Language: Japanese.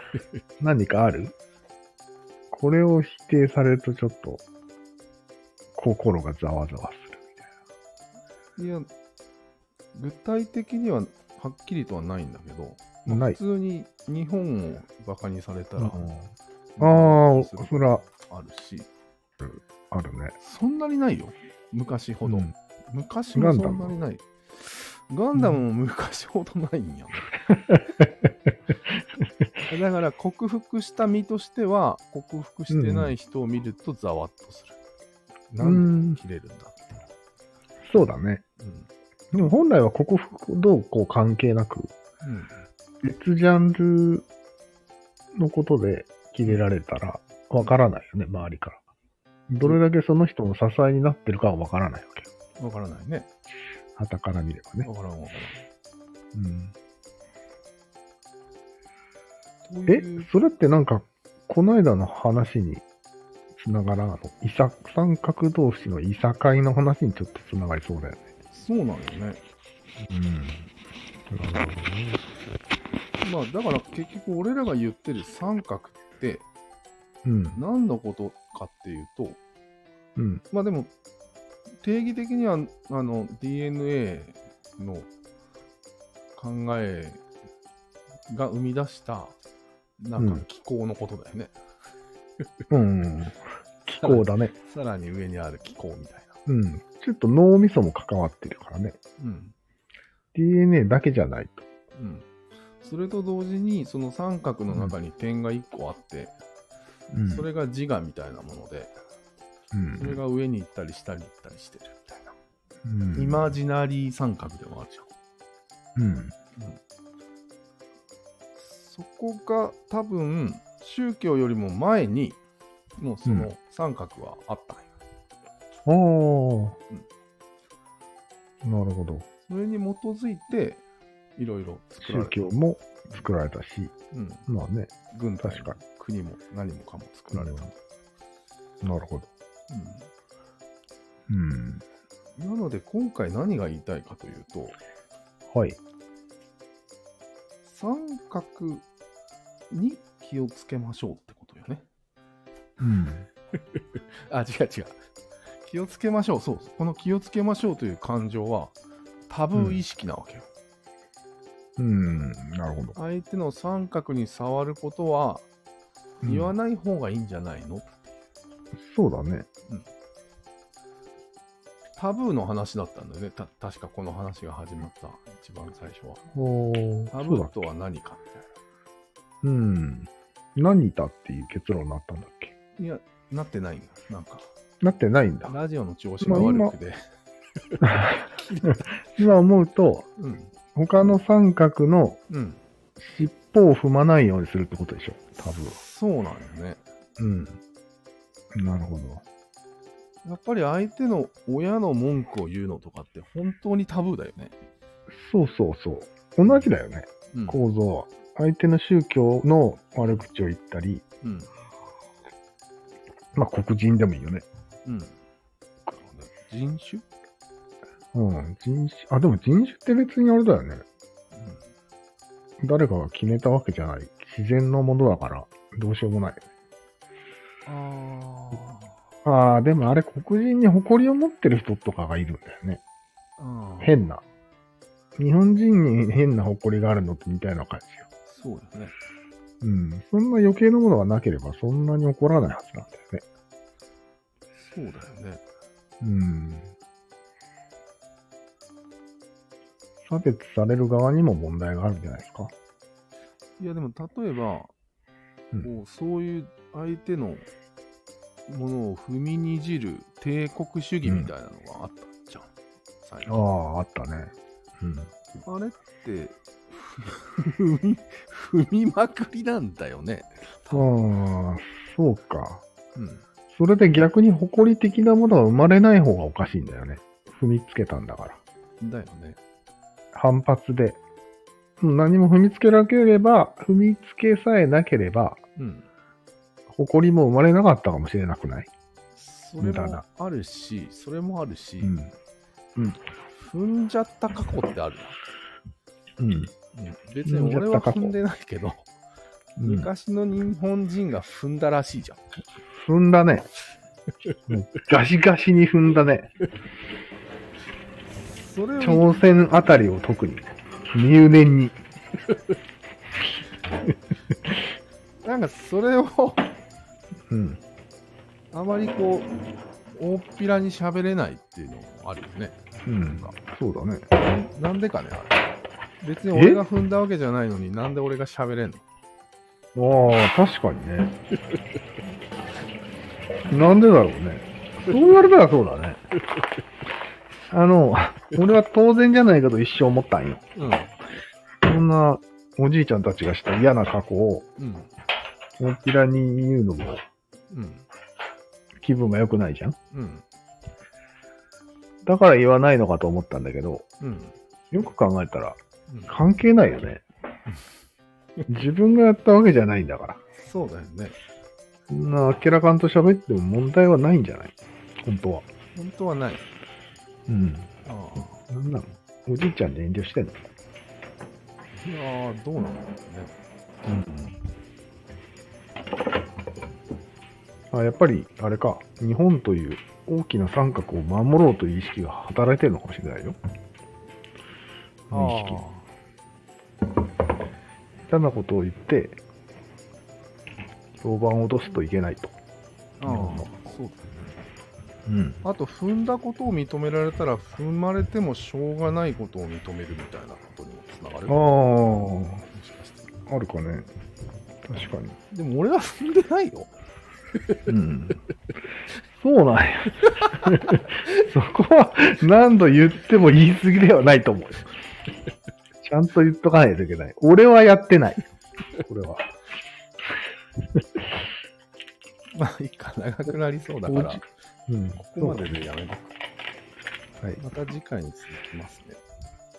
何かあるこれを否定されるとちょっと心がざわざわするみたいな。いや、具体的にははっきりとはないんだけど、まあない普通に日本をバカにされたら、な。ああ、それらあるし、あるね。そんなにないよ、昔ほど。うん昔もガンそダんムなにない。ガンダムも昔ほどない んや。だから克服した身としては、克服してない人を見るとざわっとする。うなんでん、切れるんだって。そうだね。うんでも本来は克服どうこう関係なく、別ジャンルのことで切れられたらわからないよね、周りから。どれだけその人の支えになってるかはわからないわけ。わからないね。はたから見ればね。わからんわかうんらん。とえいう、それってなんか、この間の話につながらなのいさ三角同士のいさかいの話にちょっとつながりそうだよね。そうなんよね。うん。なるほどね。まあ、だから結局俺らが言ってる三角ってうん。何のことかっていうと、うん。まあでも、定義的にはあの DNA の考えが生み出したなんかうん気候のことだよね。うん。気候だね。さらに上にある気候みたいな。うん。ちょっと脳みそも関わってるからね。うん。 DNA だけじゃないと。うん。それと同時に、その三角の中に点が1個あって、うん。それが自我みたいなもので、うん、それが上に行ったり下に行ったりしてるみたいな。うん、イマジナリー三角でもあるじゃん。うん。そこが多分宗教よりも前にもうそうの三角はあったんや、ああ、なるほど。それに基づいていろいろ作られ宗た、教も作られたし、うん、まあね、軍隊確もか国も何もかも作られた、に。なるほど。ううん。んなので今回何が言いたいかというとはい。三角に気をつけましょうってことよねうん。あ違う違う気をつけましょうそうこの気をつけましょうという感情はタブー意識なわけよ、うん、なるほど。相手の三角に触ることは言わない方がいいんじゃないの、そうだね。タブーの話だったんだよねた確かこの話が始まった一番最初はおータそブうだー。とは何かみたいうん。何だっていう結論になったんだっけないやなってないんだなんかなってないんだ。ラジオの調子が悪くで、今思うと、うん他の三角のうん尻尾を踏まないようにするってことでしょ、タブーは。そうなんよねうん。なるほど。やっぱり相手の親の文句を言うのとかって本当にタブーだよね、そうそうそう。同じだよね、うん構造は。相手の宗教の悪口を言ったり、うんまあ黒人でもいいよね。うん人種、うん。人種、あ、でも人種って別にあれだよね。うん誰かが決めたわけじゃない。自然のものだから、どうしようもない。あーああ、でもあれ黒人に誇りを持ってる人とかがいるんだよね。あー変な。日本人に変な誇りがあるのってみたいな感じよ。そうだよねうん。そんな余計なものがなければそんなに怒らないはずなんだよね。そうだよねうん。差別される側にも問題があるんじゃないですか。いやでも例えば、うんこうそういう相手のものを踏みにじる帝国主義みたいなのがあったじゃん、最あ近あ、あったね。うん。あれって 踏み踏みまくりなんだよね、ああ、そうか。うん、それで逆に誇り的なものが生まれない方がおかしいんだよね。踏みつけたんだから。だよね反発で。うん何も踏みつけなければ、踏みつけさえなければ、うん誇りも生まれなかったかもしれなくないそれ無駄もなあるし、それもあるし、うん。踏んじゃった過去ってあるうん。な。うん別に俺は踏んでないけど、うん、昔の日本人が踏んだらしいじゃん。踏んだね。うんガシガシに踏んだね。それを朝鮮あたりを特に。入念に。なんかそれをうん。あまりこう大っぴらに喋れないっていうのもあるよね。うん。そうだね。なんでかねあれ。別に俺が踏んだわけじゃないのになんで俺が喋れんのああ、確かにね。なんでだろうね。そう言われたらそうだね。あの、俺は当然じゃないかと一生思ったんよ。うん。そんなおじいちゃんたちがした嫌な過去をうん。大っぴらに言うのもうん。気分が良くないじゃん。うん。だから言わないのかと思ったんだけど、うん。よく考えたらうん関係ないよね。自分がやったわけじゃないんだから。そうだよね。そんな明らかんと喋っても問題はないんじゃない本当は。本当はない。うん。ああなんなのおじいちゃんで遠慮してんのいやーどうなんだろうね。あやっぱり、あれか、日本という大きな三角を守ろうという意識が働いてるのかもしれないよ。無意識。嫌なことを言って、評判を落とすといけないと。ああああそうだよね。うん。あと踏んだことを認められたら踏まれてもしょうがないことを認めるみたいなことにもつながるもあしかして。あ、あるかね。確かに。でも俺は踏んでないよ。 うん。そうなんや。 そこは何度言っても言い過ぎではないと思うよ。ちゃんと言っとかないといけない。俺はやってない。これは。まあ、いいか、長くなりそうだから、こうん。ここまででやめとく。はい。また次回に続きますね。